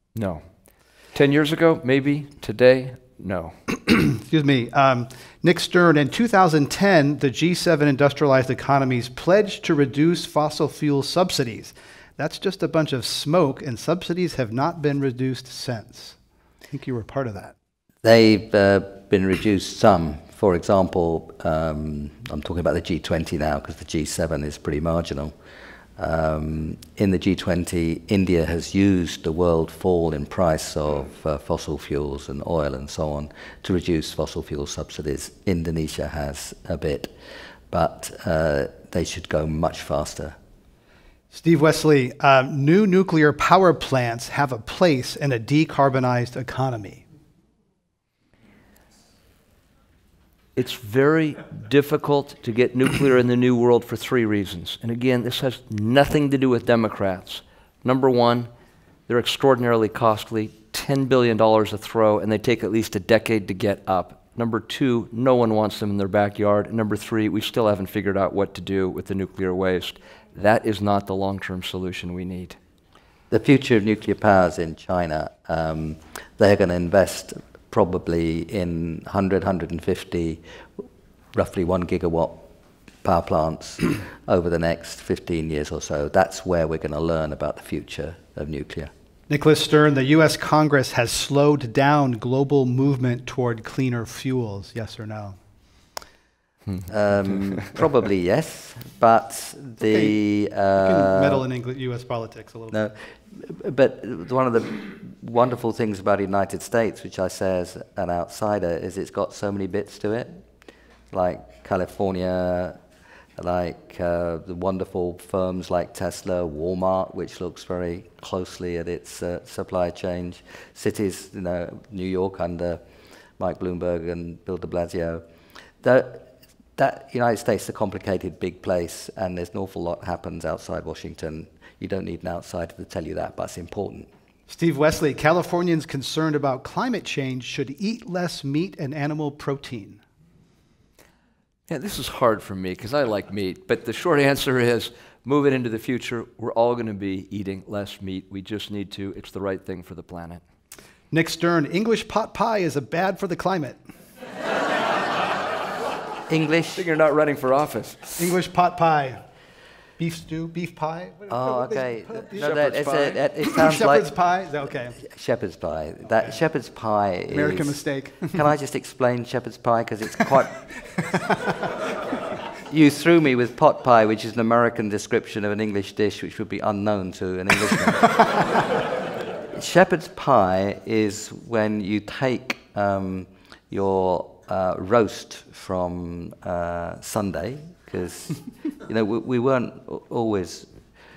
No. 10 years ago, maybe. Today, no. Excuse me. Um, Nick Stern, in 2010, the G7 industrialized economies pledged to reduce fossil fuel subsidies. That's just a bunch of smoke, and subsidies have not been reduced since. I think you were part of that. They've uh, been reduced some. For example, um, I'm talking about the G20 now because the G7 is pretty marginal. Um, in the G20, India has used the world fall in price of uh, fossil fuels and oil and so on to reduce fossil fuel subsidies. Indonesia has a bit, but uh, they should go much faster. Steve Westly, um, new nuclear power plants have a place in a decarbonized economy. It's very difficult to get nuclear in the New World for three reasons. And again, this has nothing to do with Democrats. Number one, they're extraordinarily costly, $10 billion a throw, and they take at least a decade to get up. Number two, no one wants them in their backyard. Number three, we still haven't figured out what to do with the nuclear waste. That is not the long term solution we need. The future of nuclear power is in China. Um, they're going to invest probably in 100, 150, roughly one gigawatt power plants over the next 15 years or so. That's where we're going to learn about the future of nuclear. Nicholas Stern, the U.S. Congress has slowed down global movement toward cleaner fuels. Yes or no? Um, probably yes, but the okay. uh, meddle in English, U.S. politics a little. No, but one of the wonderful things about the United States, which I say as an outsider, is it's got so many bits to it, like California, like uh, the wonderful firms like Tesla, Walmart, which looks very closely at its uh, supply chain, cities, you know, New York under Mike Bloomberg and Bill de Blasio. That, that United States is a complicated big place, and there's an awful lot happens outside Washington you don't need an outsider to tell you that, but it's important. Steve Westly, Californians concerned about climate change should eat less meat and animal protein. Yeah, this is hard for me because I like meat, but the short answer is moving into the future, we're all going to be eating less meat. We just need to. It's the right thing for the planet. Nick Stern, English pot pie is a bad for the climate. English? I think you're not running for office. English pot pie beef stew, beef pie. What, oh, okay. no, that, it's a, that, it sounds shepherd's like pie. Okay. Shepherd's pie. That okay. shepherd's pie. American mistake. can I just explain shepherd's pie because it's quite. you threw me with pot pie, which is an American description of an English dish which would be unknown to an Englishman. shepherd's pie is when you take um, your uh, roast from uh, Sunday because you know we, we, weren't always